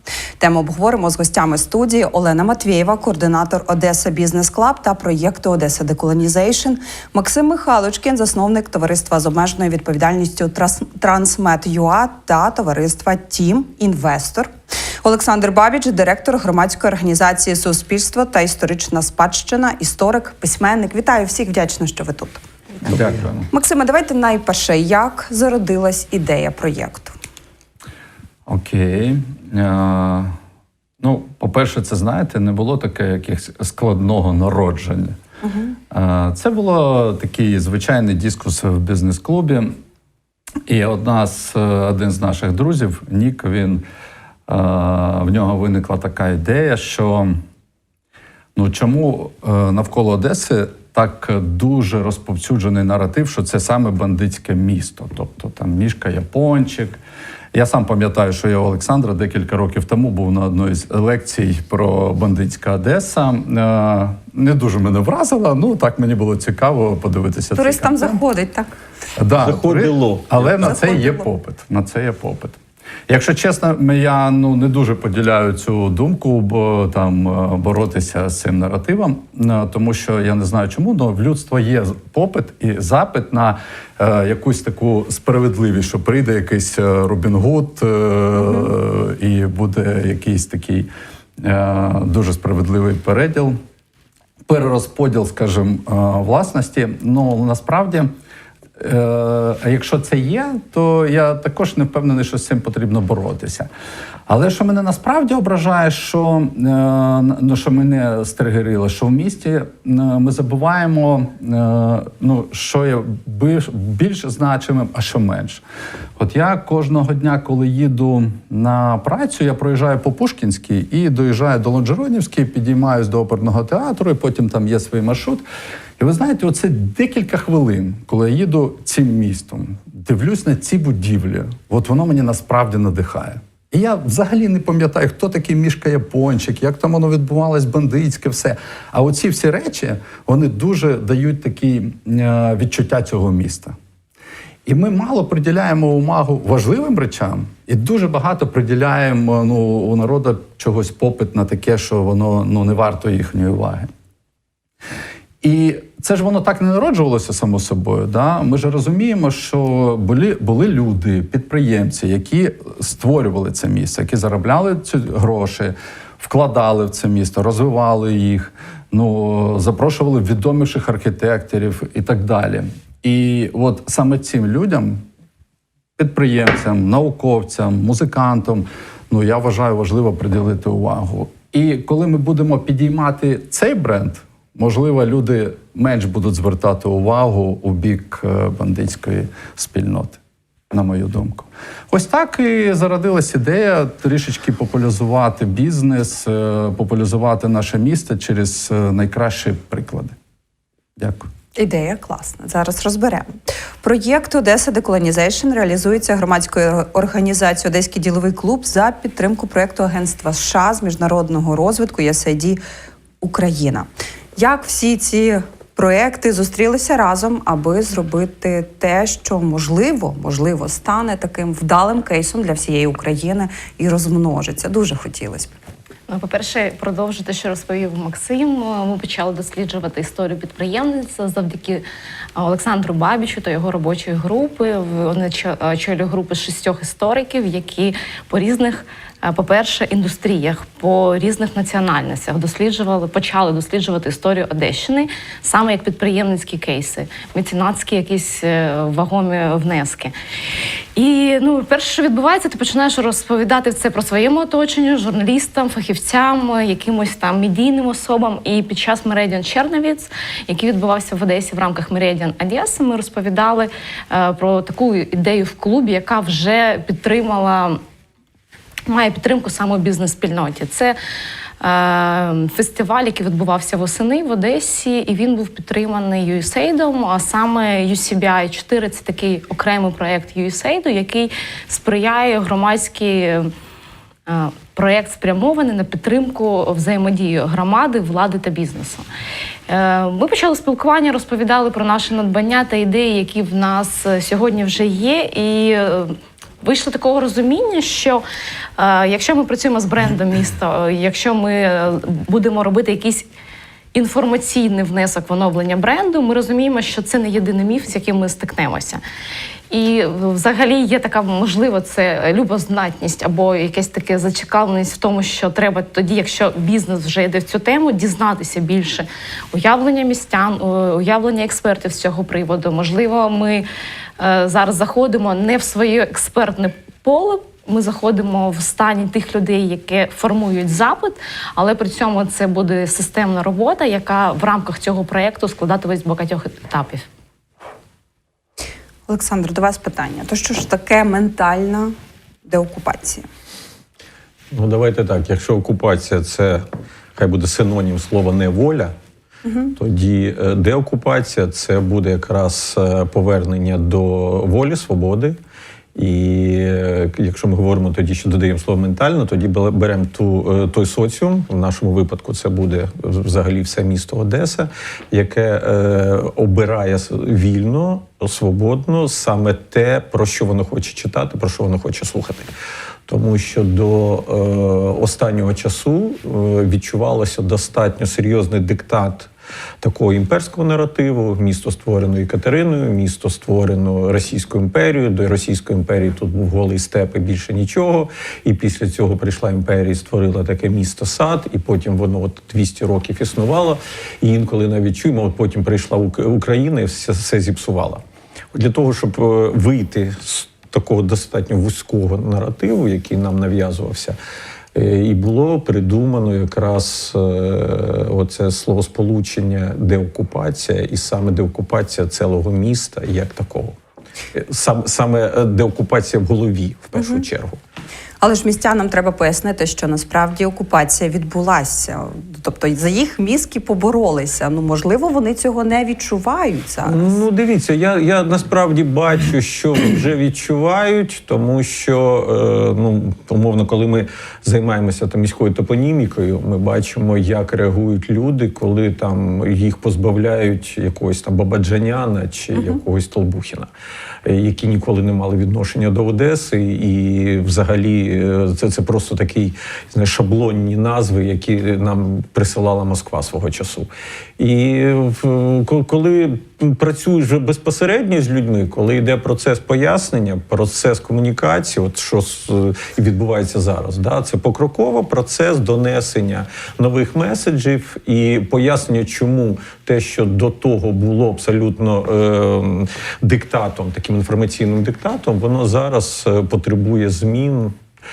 Тему обговоримо з гостями студії Олена Матвєєва, координатор Одеса Бізнес Клаб та проєкту Одеса Деколонізейшн, Максим Михайлочкін, засновник товариства з обмеженою відповідальністю Трансмет ЮА та товариства Тім Інвестор. Олександр Бабіч, директор громадської організації Суспільство та історична спадщина, історик, письменник. Вітаю всіх, вдячна, що ви тут. Дякую. Максиме, давайте найперше, як зародилась ідея проєкту? Окей. Е, ну, по-перше, це знаєте, не було таке якихось складного народження. Е, це було такий звичайний дискус в бізнес-клубі. І одна з, е, один з наших друзів, Нік, він, е, в нього виникла така ідея, що ну, чому е, навколо Одеси так дуже розповсюджений наратив, що це саме бандитське місто. Тобто там мішка Япончик. Я сам пам'ятаю, що я у Олександра декілька років тому був на одній з лекцій про бандитська Одеса. Е, Не дуже мене вразила. Ну так мені було цікаво подивитися. Турист там заходить, так? Да, Заходило. Але Але на це є попит. На це є попит. Якщо чесно, я ну не дуже поділяю цю думку, бо там е, боротися з цим наративом, е, тому що я не знаю чому, але в людства є попит і запит на е, якусь таку справедливість, що прийде якийсь е, Робін Гуд е, і буде якийсь такий е, дуже справедливий переділ перерозподіл, скажімо, власності. Ну насправді, а якщо це є, то я також не впевнений, що з цим потрібно боротися. Але що мене насправді ображає, що, е, ну, що мене стригерило, що в місті е, ми забуваємо, е, ну, що є більш значимим, а що менш. От я кожного дня, коли їду на працю, я проїжджаю по Пушкінській і доїжджаю до Лонжеронівській, підіймаюсь до оперного театру, і потім там є свій маршрут. І ви знаєте, оце декілька хвилин, коли я їду цим містом, дивлюсь на ці будівлі, от воно мені насправді надихає. І я взагалі не пам'ятаю, хто такий мішка Япончик, як там воно відбувалось, бандитське, все. А оці всі речі вони дуже дають такі е, відчуття цього міста. І ми мало приділяємо увагу важливим речам, і дуже багато приділяємо ну, у народу чогось попит на таке, що воно ну, не варто їхньої уваги. І це ж воно так не народжувалося само собою. Да? Ми ж розуміємо, що були, були люди, підприємці, які створювали це місце, які заробляли ці гроші, вкладали в це місто, розвивали їх, ну, запрошували відоміших архітекторів і так далі. І от саме цим людям, підприємцям, науковцям, музикантам, ну я вважаю важливо приділити увагу. І коли ми будемо підіймати цей бренд, можливо, люди менш будуть звертати увагу у бік е, бандитської спільноти. На мою думку, ось так і зародилась ідея трішечки популяризувати бізнес, е, популяризувати наше місто через е, найкращі приклади. Дякую. Ідея класна. Зараз розберемо. Проєкт Одеса Деколонізейшн реалізується громадською організацією Одеський діловий клуб за підтримку проєкту Агентства США з міжнародного розвитку USAID Україна. Як всі ці проекти зустрілися разом, аби зробити те, що можливо, можливо, стане таким вдалим кейсом для всієї України і розмножиться. Дуже хотілося б. Ну, по-перше, продовжити, що розповів Максим. Ми почали досліджувати історію підприємництва завдяки Олександру Бабічу та його робочої групи. Вони чо- очолює групи шістьох істориків, які по різних, е, по-перше, індустріях, по різних національностях досліджували, почали досліджувати історію Одещини саме як підприємницькі кейси, меценатські якісь е, вагомі внески. І ну, перше, що відбувається, ти починаєш розповідати це про своєму оточенню, журналістам, фахівцям, якимось там медійним особам. І під час Мередіан Черновіц, який відбувався в Одесі в рамках Мередіан Одеси, ми розповідали е, про таку ідею в клубі, яка вже підтримала має підтримку саме у бізнес-спільноті. Це е, фестиваль, який відбувався восени в Одесі, і він був підтриманий USAID, а саме UCBI 4 це такий окремий проєкт USAID, який сприяє громадській. е, Проєкт спрямований на підтримку взаємодії громади, влади та бізнесу. Е, Ми почали спілкування, розповідали про наші надбання та ідеї, які в нас сьогодні вже є. І вийшло такого розуміння, що е, якщо ми працюємо з брендом міста, е, якщо ми е, будемо робити якийсь інформаційний внесок в оновлення бренду, ми розуміємо, що це не єдиний міф, з яким ми стикнемося. І взагалі є така можливо, це любознатність або якась таке зацікавленість в тому, що треба тоді, якщо бізнес вже йде в цю тему, дізнатися більше уявлення містян, уявлення експертів з цього приводу. Можливо, ми е, зараз заходимо не в своє експертне поле. Ми заходимо в стані тих людей, які формують запит, але при цьому це буде системна робота, яка в рамках цього проєкту складатиметься з багатьох етапів. Олександр, до вас питання. То що ж таке ментальна деокупація? Ну, давайте так. Якщо окупація це хай буде синонім слова неволя, тоді е, деокупація це буде якраз е, повернення до волі, свободи. І е, якщо ми говоримо тоді, що додаємо слово ментально, тоді бе- беремо ту, е, той соціум. В нашому випадку це буде взагалі все місто Одеса, яке е, обирає вільно, свободно саме те, про що воно хоче читати, про що воно хоче слухати. Тому що до е, останнього часу е, відчувалося достатньо серйозний диктат такого імперського наративу. Місто створено Екатериною, місто створено Російською імперією. До Російської імперії тут був голий степ і більше нічого. І після цього прийшла імперія, і створила таке місто сад, і потім воно от 200 років існувало. І інколи навіть чуємо, от потім прийшла Україна і все, все зіпсувала. Для того, щоб е, вийти з такого достатньо вузького наративу, який нам нав'язувався, і було придумано якраз е, оце словосполучення деокупація, і саме деокупація цілого міста як такого. Е, Сам, саме е, деокупація в голові в першу чергу. Але ж містянам треба пояснити, що насправді окупація відбулася. Тобто за їх мізки поборолися. Ну можливо, вони цього не відчувають зараз. Ну, дивіться, я, я насправді бачу, що вже відчувають, тому що е, ну, умовно, коли ми займаємося там міською топонімікою, ми бачимо, як реагують люди, коли там їх позбавляють якогось там Бабаджаняна чи якогось Толбухіна, е, які ніколи не мали відношення до Одеси, і взагалі е, це, це просто знаєш, шаблонні назви, які нам присилала Москва свого часу. І коли працюєш вже безпосередньо з людьми, коли йде процес пояснення, процес комунікації, от що відбувається зараз, да, це покроково процес донесення нових меседжів і пояснення, чому те, що до того було абсолютно е, диктатом, таким інформаційним диктатом, воно зараз е, потребує змін.